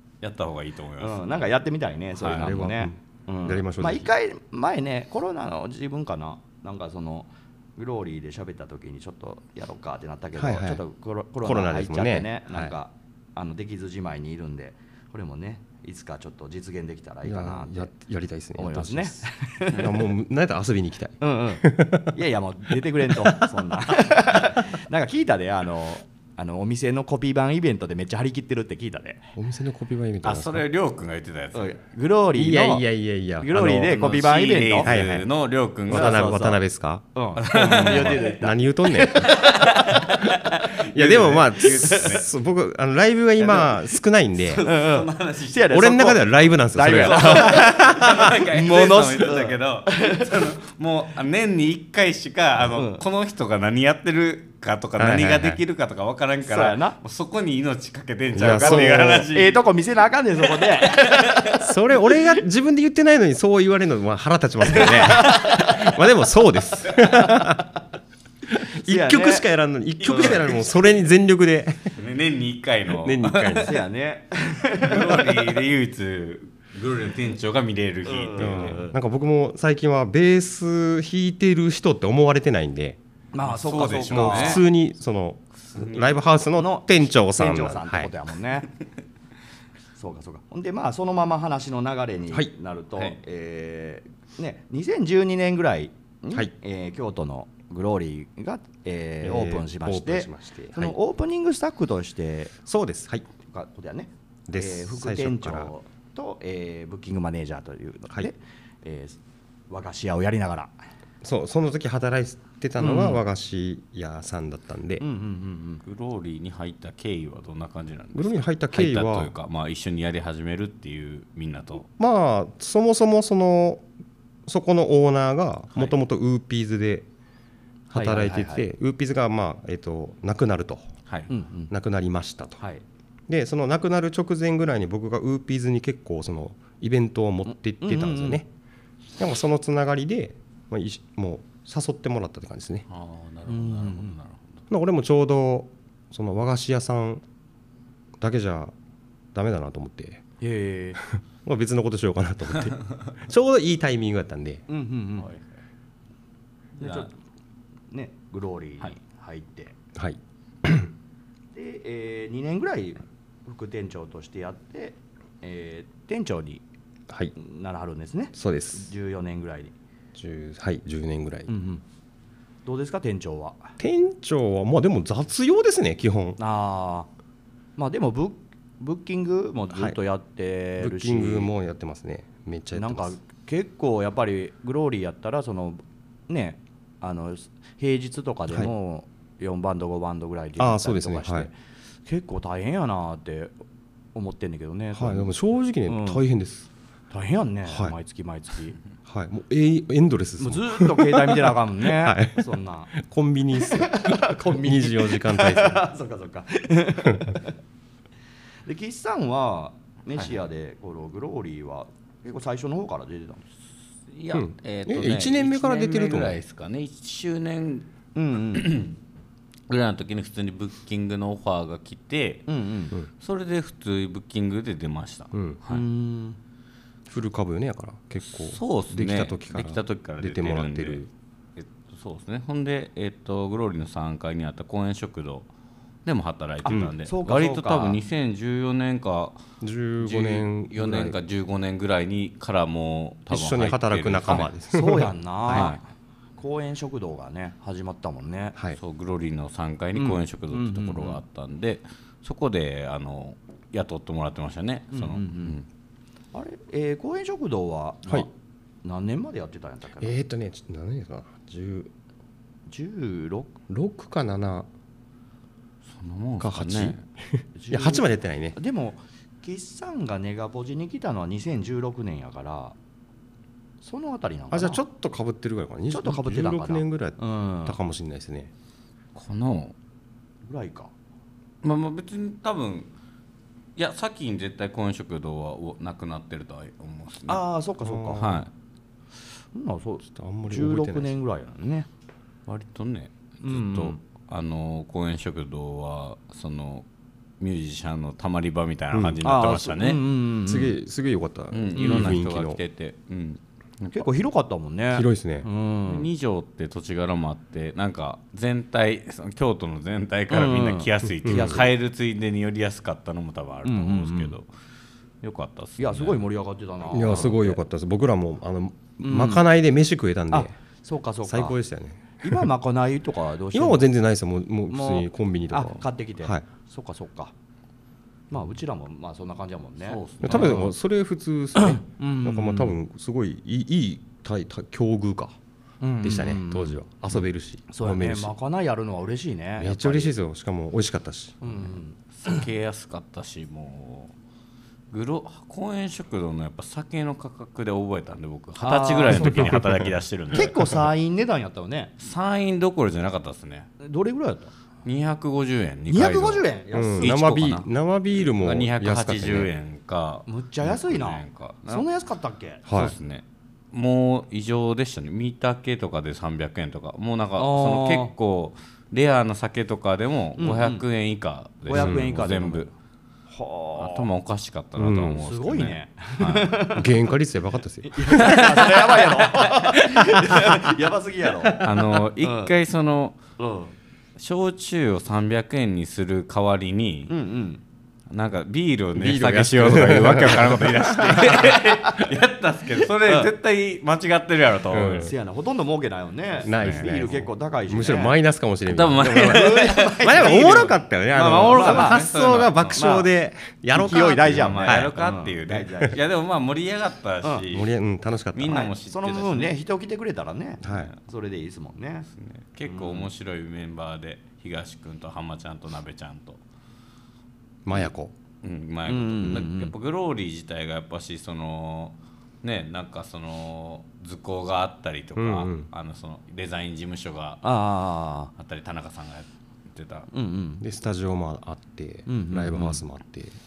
やった方がいいと思います、うん、なんかやってみたいねそういうのもはいあねれ、はうんやりましょうまあぜ一ひ回前ねコロナの自分かななんかそのグローリーで喋った時にちょっとやろうかってなったけど、はいはいちょっとコロコロコロナナ入っでちすゃもっんてねねなんか、はあのできずじまいにいるんでこれもねいつかちょっと実現できたらいいかなっいてやややりたいですね思いますねやってほしいですいやもう何やったら遊びに行きたい うんうん、いやいやもう出てくれんとそ んななんか聞いたであのあのお店のコピー版イベントでめっちゃ張り切ってるって聞いたで、お店のコピーバイみたいあなそれりょうくんが言ってたやつグローリーのいやいやいやいやグローリーあでのコピー版イベント、シーはいレーズのりょうくんが渡そうそうそ辺う渡辺ですかうん、言うてる何言う とんねんいやでもまあそう僕あのライブが今少ないんでその話してせやで俺の中ではライブなんですよそれはなんかものすすごいけどそのもうあ年に1回しかあの、うんこの人が何やってるかとかはいはい何はいができるかとか分からんそかうら、やなもうそこに命かけてんちゃうかっていいうやそう話ええとこ見せなあかんねんそこでそれ俺が自分で言ってないのにそう言われるのまあ腹立ちますけど ねまあでもそうですせやね一曲しかやらんのに一曲しかやらんのにもうそれに全力でね年に1回の 年に一回のせやねグローリーで唯一グローリーの店長が見れる日っていうねなんか僕も最近はベース弾いてる人って思われてないんで まあそうかそうでしそょううもうかね普通にそのライブハウスの店長さん店長さんってことはやもんね、そうかそうかほんでまあそのまま話の流れにはいなると、はいえーね、2012年ぐらいに、はいえー京都のグローリーが、えーえーオープンしましてオープンしましてそはいのオープニングスタッフとしていそうですはいとかことやねですえー副最初店から長と、えーブッキングマネージャーというので、はいえー和菓子屋をやりながら、そうその時働いてたのうはん和菓子屋さんだったんで、うんうんうんグローリーに入った経緯はどんな感じなんですかグルメに入った経緯入ったはというか、まあ、一緒にやり始めるっていうみんなとまあそもそもそのそこのオーナーがいもともとウーピーズで働いてはいはいはいてウーピーズがまあえっとなくなるとはい、うんうんうんなくなりましたとはいでその亡くなる直前ぐらいに僕がウーピーズに結構そのイベントを持って行ってたんですよね、でもそのつながりで、まあ、いしもう誘ってもらったって感じですねああなるほどなるほどなるまあ俺もちょうどその和菓子屋さんだけじゃダメだなと思ってえーまあ別のことしようかな と思ってちょうどいいタイミングだったんでうんうんうんほど、はいでじゃあちょっとねグローリーはいに入って、はいで、え2年ぐらい副店長としてやって、えー店長にはいならはるんですねそうです14年ぐらいに、 10はい10年ぐらい、うんうんどうですか店長は店長はまあでも雑用ですね基本あーまあでもブッブッキングもずっとやってブッるし、キングもやってますねめっちゃやなってんまかす結構やっぱりグローリーやったらそのねあの平日とかでも4バンド5バンドぐらいであやーったりとかして、そうですね結構大変やなって思ってんだけどね、そはい、のでも正直ね、うん大変です、大変やんね、はい毎月毎月はい、もうエエンドレスですももうんずーっと携帯見てなあかんもんね、 はいそんなコンビニっすよコンビニ24時間体制そっかそっか で岸さんはメシアでこのグローリーは結構最初の方から出てたんですいや、うんえっ、と、えね、一年目から出てると一年目思うぐらいですかね1周年うんうんぐらいの時に普通にブッキングのオファーが来て、うんうんそれで普通にブッキングで出ました、うんうはいんフル株よねやから結構そうですねできた時からできた時から出てもらってるんでえっとそうですねほんで、えっと、グローリーの3階にあった公園食堂でも働いてたんで、うんそうか割そうとか多分2014年か15年4年か15年ぐらいにからもう多分一緒に働く仲間入ってるです、そうやんな、は公園食堂がね始まったもんね、はいそうグロリーの3階に公園食堂ってところがあったんで、そこであの雇ってもらってましたねその、うんあれ、えー公園食堂は、はいな何年までやってたんやったっけな、えーっとねちょっと何年か16な16か7そんなもんかすか8、ねいや8までやってないねでも岸さんがネガポジに来たのは2016年やからそのあたりなのかなあじゃあちょっとかぶってるぐらいかなちょっと被ってたんかな16年ぐらいだうっんたかもしれないですね、このぐらいかまあまあ別に多分いや先に絶対公園食堂はおなくなってるとは思うんですねああそっかそっかはそんなんそうちょっとあんまり覚え16てない年ぐらいやねい割とねずっと、うんうんあの公園食堂はそのミュージシャンのたまり場みたいな感じになってましたね、うんうんうんすげえすげえよかった、うんいいいろんな雰囲人気がの来てて、うん、結構広かったもんね広いですねう、ん2畳って土地柄もあってなんか全体その京都の全体からみんな来やすいっていうか、買えるついでによりやすかったのも多分あると思うんですけど、よかったっす、ね、いやすごい盛り上がってたないやすごい良かったです僕らもあの、まかないで飯食えたんあでそうかそうか最高でしたよね今まかないとかどうしてん今のも全然ないですよもうもう普もう通にコンビニとかあ買ってきて、はいそっかそっかまあうちらもまあそんな感じやもんねそうっすね多分でもそれ普通ですねうんうんうんなんかまあ多分すごいいいいい対対境遇かうんうんうんでしたね当時は遊べるしそうや飲めねるしまかないやるのは嬉しいねめっちゃ嬉しいいですよしかも美味しかったしうんうん酒安かったしもうグロ公園食堂のやっぱ酒の価格で覚えたんで僕二十歳ぐらいの時に働き出してるんで結構サイン値段やったよね山陰どころじゃなかったですねどれぐらいやった250円二階堂250円う安い、んいちごか生なビー生ビールもが安かったね280円かむっちゃ安いな250円かそんな安かったっけはいそうですねもう異常でしたね見たけとかで300円とかもうなんかあそーの結構レアな酒とかでも500円以下です、 500円以下で飲む全部は頭おかしかったなとは思うんですあけすど、ごいね原価率やばかったです よそれやばいやろやばすぎやろあの一回そのうん焼酎を300円にする代わりに、うんうんなんかビールを値ビールを下安げくしようとかいうわけわからんこと言い出して やったっすけどそれ絶対間違ってるやろと思う、うんせやなほとんど儲けないよねないですねビール結構高いしねむしろ マイナスかもしれない多分でもまあ まあでもおもろかったよねあのまあまあおもろかったね発想が爆笑でやろうか勢い大事やもんねまはあいやろかっていううねん大事大事いやでもまあ盛り上がったし、盛り上うん楽しかったみんなも知ってたしその分ね人来てくれたらねはいそれでいいですもんね結構面白いメンバーで東君と浜ちゃんと鍋ちゃんと、マヤコうんまあうんうんうんうんやっぱグローリー自体がやっぱしそのねなんかその図工があったりとか、うんうんあのそのデザイン事務所がああったり田中さんがやってたあうんうんでスタジオもあってうんうんうんライブハウスもあって